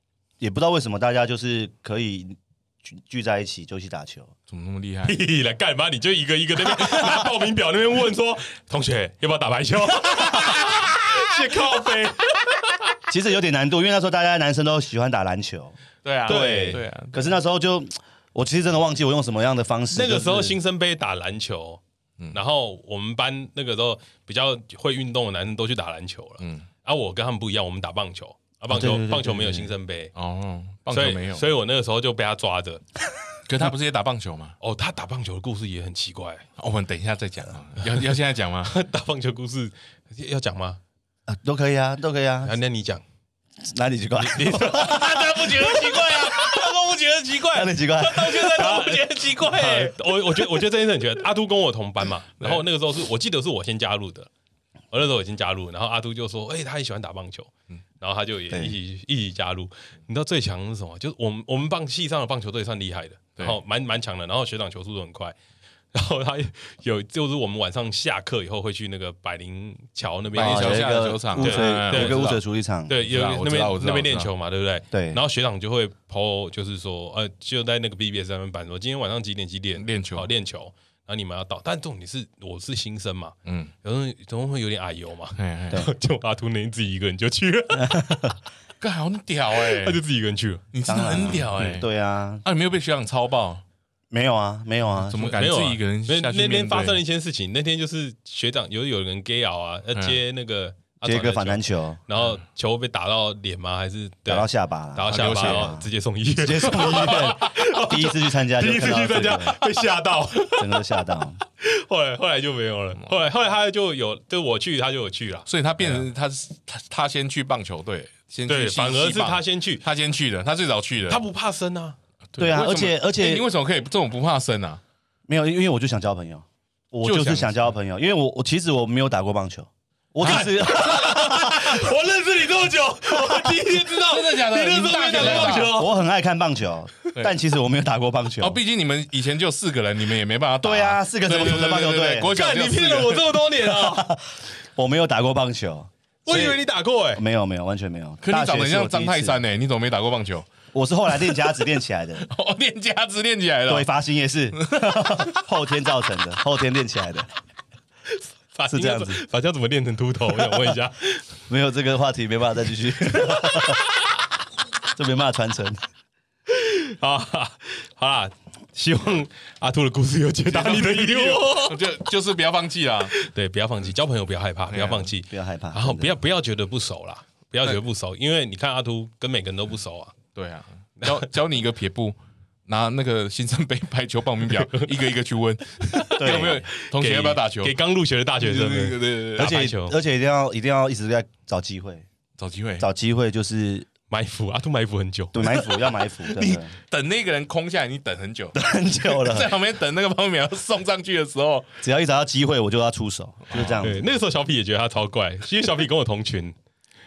也不知道为什么大家就是可以聚聚在一起就去打球，怎么那么厉 害？屁来干嘛？你就一个一个那边拿报名表那边问说，同学要不要打排球？ 去靠背。其实有点难度，因为那时候大家男生都喜欢打篮球，对啊，对对啊，可是那时候就我其实真的忘记我用什么样的方式。那个时候就是新生杯打篮球，然后我们班那个时候比较会运动的男生都去打篮球了。嗯嗯，啊，我跟他们不一样，我们打棒球啊，棒对对球对对棒球没有对新生杯，哦，棒所球以没有，所以我那个时候就被他抓着。可他不是也打棒球吗？哦哦，他打棒球的故事也很奇怪， 我们等一下再讲啊，要要现在讲 吗？打棒球故事要讲吗？啊都可以啊，都可以啊啊，，那你讲。哪里奇怪？ 大家不觉得奇怪啊？大家不觉得奇哪怪？里奇怪？到现在都不觉得奇怪 欸。呃我我觉得我觉得这件事很绝。阿都跟我同班 嘛，然后那个时候是我记得是我先加入的，我那时候已经加入，然后阿都就说，哎、他也喜欢打棒球，嗯然后他就也对一起一起加入。你知道最强是什么？就是我们我们棒系上的棒球队算厉害的，对然后蛮蛮强的，然后学长球速都很快。然后他有就是我们晚上下课以后会去那个百灵桥那边百啊灵桥有一下个球场污水对对有对一个我污知道水处理厂，对，有知道嗯我那知道边我知道那边我知练道球嘛，对不对？对然后学长就会 PO，就是说，呃，就在那个 BBS 上面板说，今天晚上几点几点练球好练球，然后你们要到。但重点是，我是新生嘛，嗯，有时候总会有点矮油嘛。哎，对 就阿图那天自己一个人就去了，干好屌哎 他， 就自己一个人去了。你真的很屌哎。嗯对啊，啊，你没有被学长超爆？没有啊，没有啊怎，么敢没自有啊己一个人那下去那面对？天发生了一件事情，那天就是学长有有人 gay 熬啊，要嗯接那个啊阿接一转个的反球弹球，然后球被打到脸吗？还是对打到下巴打到啦，下啊流巴，血然后直接送医院直，接 送医院。第一次去参加，第一次去参加，被吓 到。整个都吓到。后来后来就没有了， 嗯后来后来他就有，就我去他就有去了，所以他变啊成他是他他先去棒球队，先去对，西反而是西棒他先去，他先去的，他最早去的。他不怕生啊，对为啊，什么而且而哎且你为什么可以这么不怕生啊？没有，因为我就想交朋友，我就就想是想交朋友，因为我我其实我没有打过棒球，我只啊是 我认识你这么久，我第一天知道，真的假的你那时候没打过棒你大学啊球， 我很爱看棒球，但其实我没有打过棒球哦，。毕竟你们以前就四个人，你们也没办法打。对啊，，四个对人对组对成棒球对对对队，国小干就你有四骗个 了我这么多年 啊！我没有打过棒球，我以为你打过哎，没有没有，完全没有。可你长得很像张泰山呢，呢、你怎么没打过棒球？ 我是后来练家子练起来的，哦，练家子练起来了对，。发型也是后天造成的，后天练起来的。法是这样子，法教怎么练成秃头？我想问一 下，没有这个话题，没办法再继续， 这没办法传承。好，好啦，希望阿兔的故事有解答 你的疑惑，就就是不要放弃啊啦。 对，不要放弃，交朋友不要害怕，不要放弃，不要害怕，然后真的不要不要觉得不熟啦，不要觉得不熟，因为你看阿秃跟每个人都不熟啊。对啊，教 教你一个撇步，拿那个新生杯排球报名表，一个一个去问 对有没有同学要不要打球。给刚入学的大学对生对们。对对打而对，排且球而且一定要一定要一直在找机会，找机会。找机会就是埋伏，阿兔埋伏很久，对，埋伏要埋伏，真你的等那个人空下来，你等很久，很久 在了，旁边等那个方便面送上去的时候， 只要一找到机会，我就要出手，就是这样对，子。那个时候小痞也觉得他超怪，因为小痞跟我同群，